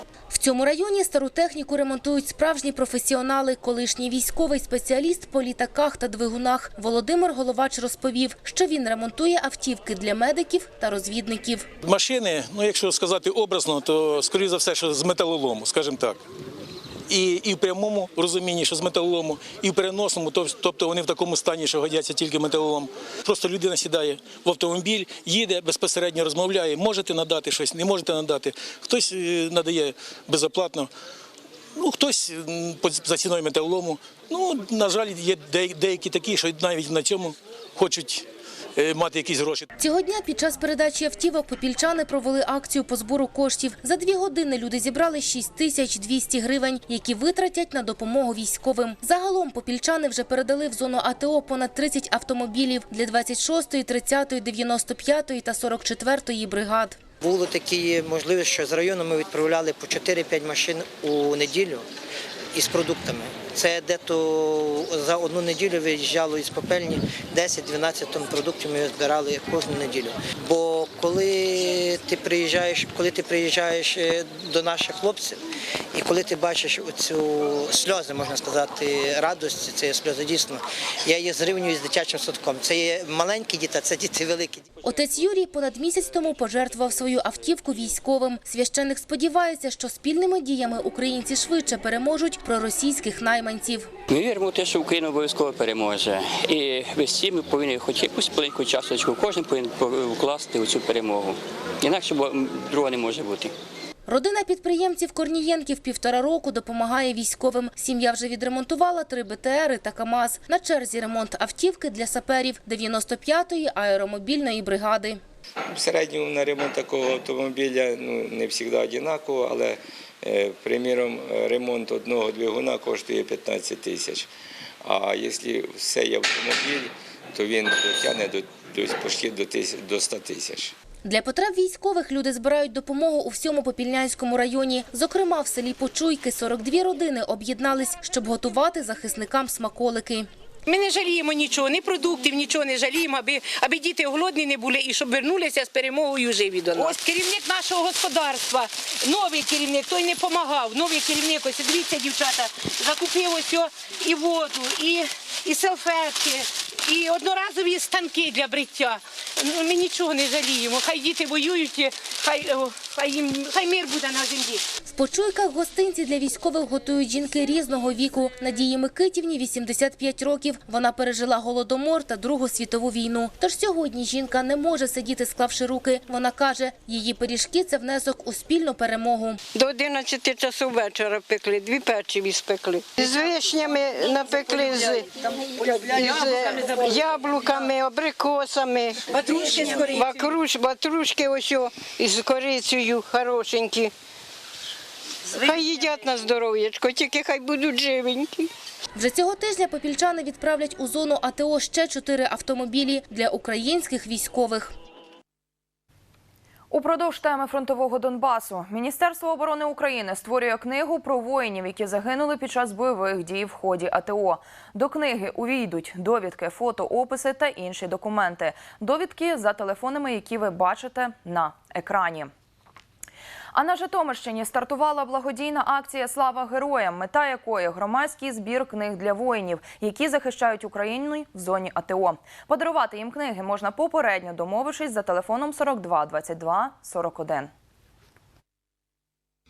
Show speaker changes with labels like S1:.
S1: В цьому районі стару техніку ремонтують справжні професіонали. Колишній військовий спеціаліст по літаках та двигунах Володимир Головач розповів, що він ремонтує автівки для медиків та розвідників.
S2: Машини, ну якщо сказати образно, то скоріше за все, що з металолому, скажімо так. І, і в прямому розумінні, що з металолому, і в переносному, тобто вони в такому стані, що годяться тільки металолом. Просто людина сідає в автомобіль, їде безпосередньо розмовляє, можете надати щось, не можете надати. Хтось е, надає безоплатно, ну хтось за ціною металолому. Ну, на жаль, є деякі такі, що навіть на цьому хочуть мати якісь гроші.
S1: Цього дня під час передачі автівок попільчани провели акцію по збору коштів. За дві години люди зібрали 6 тисяч 200 гривень, які витратять на допомогу військовим. Загалом попільчани вже передали в зону АТО понад 30 автомобілів для 26-ї, 30-ї, 95-ї та 44-ї бригад.
S3: Було такі можливість, що з району ми відправляли по 4-5 машин у неділю із продуктами. Це дето за одну неділю виїжджало із попельні 10-12 тонн продуктів ми збирали кожну неділю. Бо коли ти приїжджаєш, коли ти приїжджаєш е, до наших хлопців, і коли ти бачиш оцю сльози, можна сказати, радості, це сльози дійсно. Я її зрівнюю з дитячим садком. Це є маленькі діти, це діти великі.
S1: Отець Юрій понад місяць тому пожертвував свою автівку військовим. Священник сподівається, що спільними діями українці швидше переможуть проросійських найманців.
S4: Ми віримо в те, що Україна обов'язково переможе. І ви всі ми повинні хоч якусь маленьку часточку, кожен повинен вкласти у цю перемогу. Інакше друга не може бути.
S1: Родина підприємців Корнієнків півтора року допомагає військовим. Сім'я вже відремонтувала три БТРи та КАМАЗ. На черзі ремонт автівки для саперів 95-ї аеромобільної бригади.
S5: В середньому на ремонт такого автомобіля ну, не завжди однаково, але, приміром, е, ремонт одного двигуна коштує 15 тисяч. А якщо цей автомобіль, то він дотягне до, почти до, до 100 тисяч.
S1: Для потреб військових люди збирають допомогу у всьому Попільнянському районі. Зокрема, в селі Почуйки 42 родини об'єднались, щоб готувати захисникам смаколики.
S6: Ми не жаліємо нічого, ні продуктів, нічого не жаліємо, аби, аби діти голодні не були і щоб вернулися з перемогою живі до нас. Ось керівник нашого господарства, новий керівник, той не допомагав. Новий керівник, ось дивіться, дівчата, закупив ось і воду, і, і салфетки, і одноразові станки для бриття. Ми нічого не жаліємо. Хай діти воюють, хай, хай, їм, хай мир буде на землі.
S1: В Почуйках гостинці для військових готують жінки різного віку. Надії Микитівні 85 років. Вона пережила голодомор та Другу світову війну. Тож сьогодні жінка не може сидіти, склавши руки. Вона каже, її пиріжки – це внесок у спільну перемогу.
S7: До 11 часу вечора пекли, дві печиві спекли. З вишнями напекли, з, з яблуками, абрикосами, вакруш, ватрушки ось із корицею хорошенькі. Хай їдять на здоров'ячко, тільки хай будуть живенькі.
S1: Вже цього тижня попільчани відправлять у зону АТО ще чотири автомобілі для українських військових.
S8: Упродовж теми фронтового Донбасу Міністерство оборони України створює книгу про воїнів, які загинули під час бойових дій в ході АТО. До книги увійдуть довідки, фото, описи та інші документи. Довідки за телефонами, які ви бачите на екрані. А на Житомирщині стартувала благодійна акція Слава героям, мета якої громадський збір книг для воїнів, які захищають Україну в зоні АТО. Подарувати їм книги можна попередньо домовившись за телефоном 42 22 41.